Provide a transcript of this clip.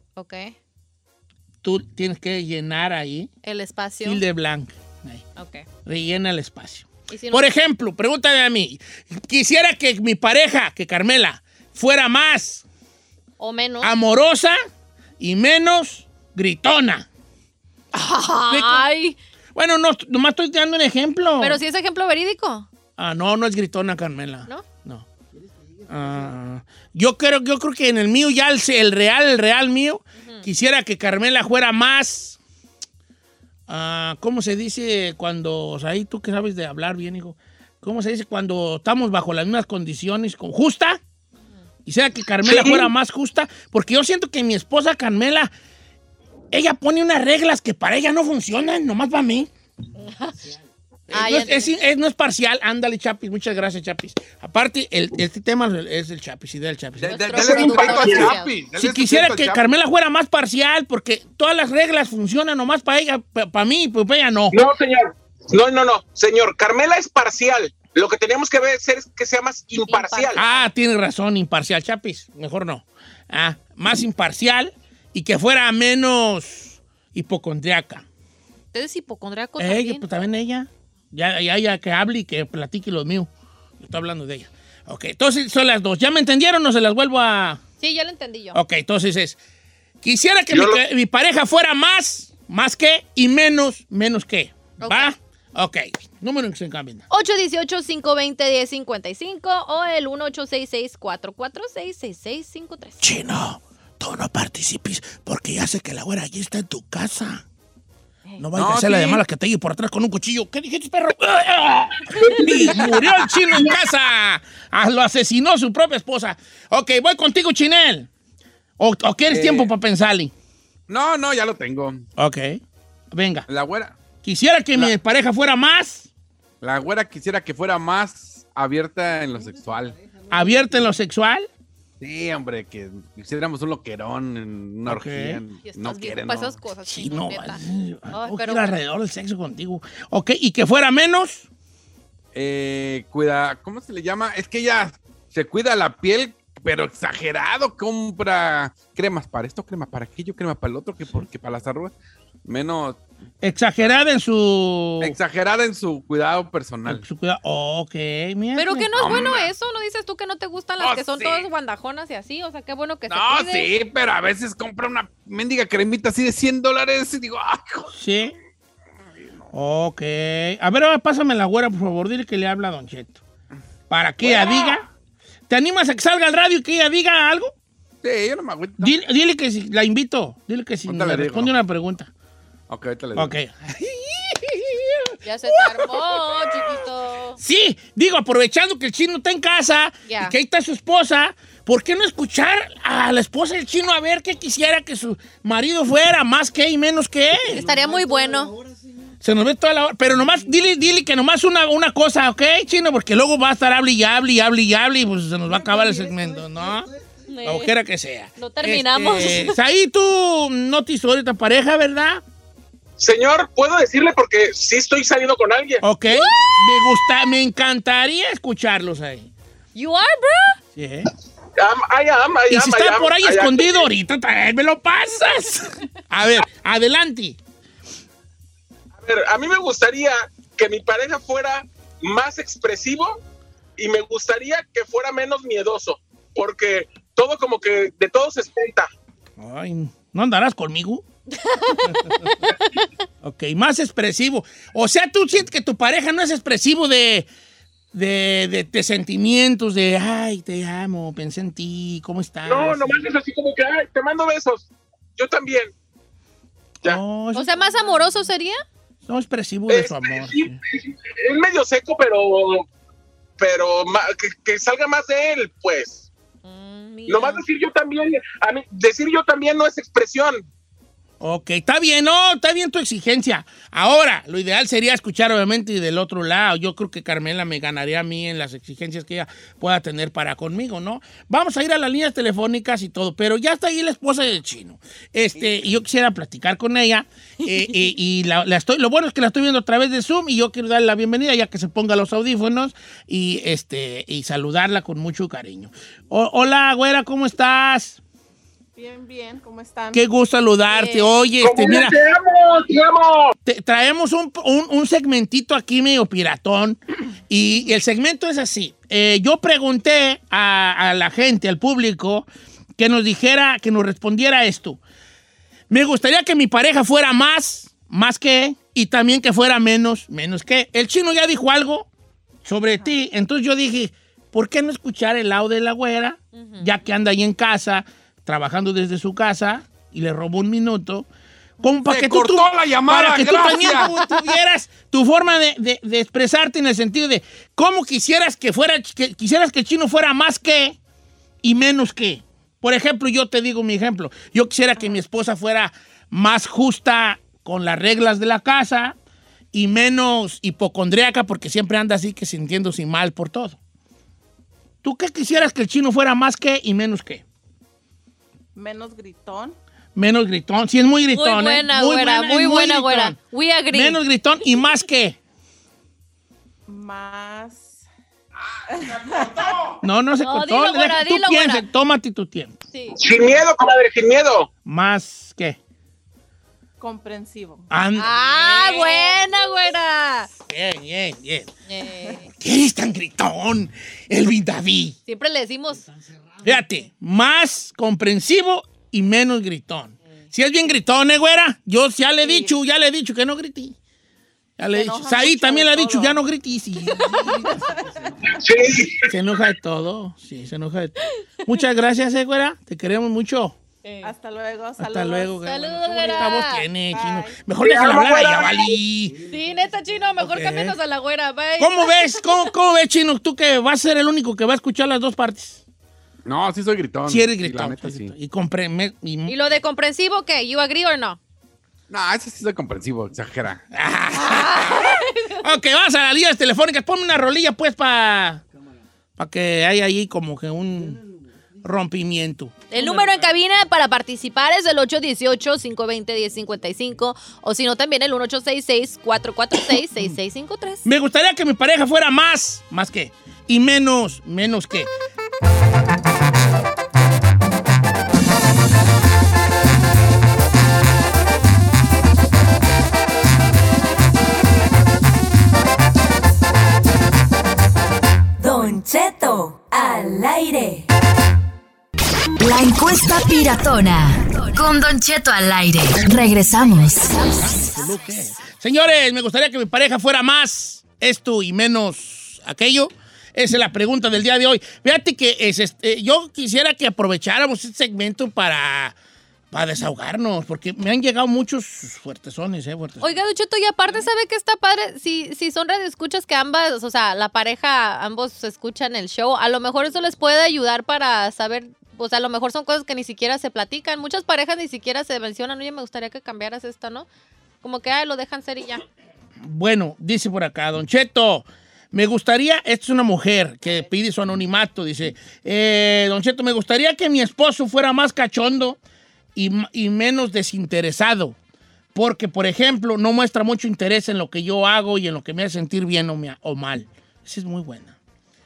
Ok. Tú tienes que llenar ahí, El espacio. fil de blanco. Ahí, Ok. rellena el espacio. Y si no- Por ejemplo, pregúntame a mí, quisiera que mi pareja, que Carmela, fuera más o menos. amorosa y menos gritona. Ay. Bueno, no, nomás estoy dando un ejemplo. Pero si es ejemplo verídico. Ah, no, no es gritona, Carmela. ¿No? No. Ah, yo creo, yo creo que en el mío ya el, el real, el real mío, quisiera que Carmela fuera más. Ah, ¿Cómo se dice cuando, o sea, ahí tú que sabes de hablar bien, hijo? ¿Cómo se dice cuando estamos bajo las mismas condiciones, con justa? Quisiera que Carmela Sí. fuera más justa, porque yo siento que mi esposa Carmela, ella pone unas reglas que para ella no funcionan, nomás para mí. Ah, no, ya es, es- es- no es parcial. Ándale, Chapis. Muchas gracias, Chapis. Aparte, el, este tema es el Chapis, idea del Chapis. De- de- Nuestro Dale un productor pato a oficial. Chapi. dale Si quisiera que. Carmela fuera más parcial, porque todas las reglas funcionan nomás para ella, para mí, pues para ella no. No, señor. No, no, no. Señor, Carmela es parcial. Lo que tenemos que ver es que sea más imparcial. Ah, tiene razón, imparcial, Chapis. Mejor no. Ah, más imparcial y que fuera menos hipocondriaca. ¿Usted es hipocondriaco Ella, también? pues también ella. Ya, ya, ya que hable y que platique lo mío. Yo estoy hablando de ella. Ok, entonces son las dos. ¿Ya me entendieron o se las vuelvo a...? Sí, ya lo entendí yo. Ok, entonces es. Quisiera que mi, lo- mi pareja fuera más, más que, y menos, menos que. ¿Va? Ok. Número en que se cambien. 818-520-1055 o el 1866-446-6653. Chino, tú no participes porque ya sé que la güera allí está en tu casa. No vayas No, a hacer la sí. de malas que te lleve por atrás con un cuchillo. ¿Qué dijiste, perro? y murió el chino en casa. Ah, lo asesinó su propia esposa. Ok, voy contigo, Chinel. ¿O, o quieres Eh. tiempo para pensarle? No, no, ya lo tengo. Ok. Venga. La güera. Quisiera que mi pareja fuera más La güera quisiera que fuera más abierta en lo sexual. abierta en lo sexual. Sí, hombre, que hiciéramos un loquerón en una orgía. Y estás No bien quiere, para no. esas cosas, Sí, chino, no, ay, pero ir alrededor del sexo contigo. Ok, y que fuera menos. Eh, cuida, ¿cómo se le llama? Es que ella se cuida la piel, pero exagerado. Compra cremas para esto, cremas para aquello, crema para el otro, que porque para las arrugas. Menos Exagerada en su. exagerada en su cuidado personal. su cuidado. Ok, mira. Pero que no es Hombre. bueno eso, ¿no dices tú que no te gustan las Oh, que son sí. todas guandajonas y así? O sea, qué bueno que No, se cuide. sí, pero a veces compra una mendiga cremita así de 100 dólares y digo, ay, joder. Sí. Ok. A ver, ahora pásame la güera, por favor. Dile que le habla a Don Cheto. Para que ella diga. ¿Te animas a que salga al radio y que ella diga algo? Sí, yo no me agüito. Dile, dile que si, la invito. Dile que si me responde una pregunta. Ok, ahorita le digo. Ok. Ya se te armó, chiquito. Sí, digo, aprovechando que el chino está en casa Ya. y que ahí está su esposa, ¿por qué no escuchar a la esposa del chino a ver qué quisiera que su marido fuera, más que y menos que? Estaría muy bueno. Se nos ve toda la hora. Pero nomás, dile, dile que nomás una, una cosa, ¿ok, chino? Porque luego va a estar hable y hable y hable y hable y pues se nos va a acabar el segmento, ¿no? O quiera que sea. No terminamos. Este, ahí tú no te hizo ahorita pareja, ¿verdad? Señor, puedo decirle porque sí estoy saliendo con alguien. Ok. Me gusta, me encantaría escucharlos ahí. You are, bro? Sí, ¿eh? Am- I am, I Y am, si I está am, por ahí I am. escondido ahorita, también me lo pasas. A ver, adelante. A ver, a mí me gustaría que mi pareja fuera más expresivo y me gustaría que fuera menos miedoso, porque todo como que de todo se espanta. Ay, ¿no andarás conmigo? Ok, más expresivo. O sea, tú sientes que tu pareja no es expresivo de, de, de- de sentimientos, de, ay, te amo, pensé en ti, ¿cómo estás? No, nomás es así como que, ay, te mando besos. Yo también. ya. O sea, más amoroso sería. no expresivo de Es, su amor. sí, es medio seco, pero, pero ma- que, que salga más de él, pues. Mm. Nomás decir yo también, a mí, decir yo también no es expresión. Ok, está bien, no, está bien tu exigencia. Ahora, lo ideal sería escuchar obviamente del otro lado. Yo creo que Carmela me ganaría a mí en las exigencias que ella pueda tener para conmigo, ¿no? Vamos a ir a las líneas telefónicas y todo, pero ya está ahí la esposa del chino. Este, y yo quisiera platicar con ella. eh, eh, y la, la estoy, lo bueno es que la estoy viendo a través de Zoom y yo quiero darle la bienvenida ya que se ponga los audífonos y, este, y saludarla con mucho cariño. O- hola, güera, ¿cómo estás? Bien, bien, ¿cómo están? Qué gusto saludarte. Bien. Oye, este, Como mira. Te amo, te amo. Te- traemos un, un- un segmentito aquí medio piratón y, el segmento es así. Eh, yo pregunté a, a la gente, al público, que nos dijera, que nos respondiera esto. Me gustaría que mi pareja fuera más, más que, y también que fuera menos, menos que. El chino ya dijo algo sobre ti, entonces yo dije, ¿por qué no escuchar el lado de la güera? Ya que anda ahí en casa, trabajando desde su casa, y le robó un minuto. Como para que tú, cortó tú- la llamada, para que tú también tu- tuvieras tu forma de, de- de expresarte en el sentido de cómo quisieras que fuera, que quisieras que el chino fuera más que y menos que. Por ejemplo, yo te digo mi ejemplo. Yo quisiera que mi esposa fuera más justa con las reglas de la casa y menos hipocondríaca porque siempre anda así que sintiéndose mal por todo. ¿Tú qué quisieras que el chino fuera más que y menos que? Menos gritón. Menos gritón. Sí, es muy Muy gritón. ¿eh? buena, güera, es muy buena, gritón. güera. We agree. Menos gritón y más que. Más. No, no se No, cortó. dilo, güera, tú dilo, piensa, güera. tómate tu tiempo. Sí. Sin miedo, comadre, sin miedo. Más que. Comprensivo. Ah, buena, güera. Bien, bien, bien. Eh, ¿Qué eres tan gritón, Elvin David? siempre le decimos. Fíjate, más comprensivo y menos gritón. Si es bien gritón, ¿eh, güera? Yo ya le he Sí. dicho, ya le he dicho que no grité. Ya le he dicho. Saí también le ha dicho, ya no grité. Sí, Sí. se enoja de todo. Sí, se enoja de todo. Muchas gracias, eh, güera. Te queremos mucho. Hasta luego. Hasta saludos. luego, güera. Saludos, Qué bonita güera. voz tiene, chino. Mejor déjala hablar a ella, güera. Vali. Sí, neta, chino, mejor Ok. cámbianos a la güera. Bye. ¿Cómo ves? ¿Cómo, ¿Cómo ves, Chino? Tú que vas a ser el único que va a escuchar las dos partes. No, sí soy gritón. Si eres Sí, la gritón. neta, sí, sí. Y me- y- ¿Y lo de comprensivo qué? ¿You agree or no? No, ese sí soy comprensivo, exagera. ok, vamos a las líneas telefónicas. Ponme una rolilla, pues, para que haya ahí como que un rompimiento. El número en cabina para participar es el 818-520-1055 o si no también el 1866-446-6653. Me gustaría que mi pareja fuera más, más que, y menos, menos que. Piratona. Con Don Cheto al aire. Regresamos. Señores, me gustaría que mi pareja fuera más esto y menos aquello. Esa es la pregunta del día de hoy. Fíjate que es este, yo quisiera que aprovecháramos este segmento para, para desahogarnos, porque me han llegado muchos fuertesones, ¿eh? Fuertesones. Oiga, Ducheto, y aparte, ¿sabe que está padre? Si, si son radioescuchas que ambas, o sea, la pareja, ambos escuchan el show, a lo mejor eso les puede ayudar para saber, o sea, a lo mejor son cosas que ni siquiera se platican. Muchas parejas ni siquiera se mencionan, oye, me gustaría que cambiaras esta, ¿no? Como que, ay, lo dejan ser y ya. Bueno, dice por acá, Don Cheto, me gustaría, esta es una mujer que pide su anonimato, dice, eh, Don Cheto, me gustaría que mi esposo fuera más cachondo y, y menos desinteresado, porque, por ejemplo, no muestra mucho interés en lo que yo hago y en lo que me hace sentir bien o, me- o mal. Esa es muy buena.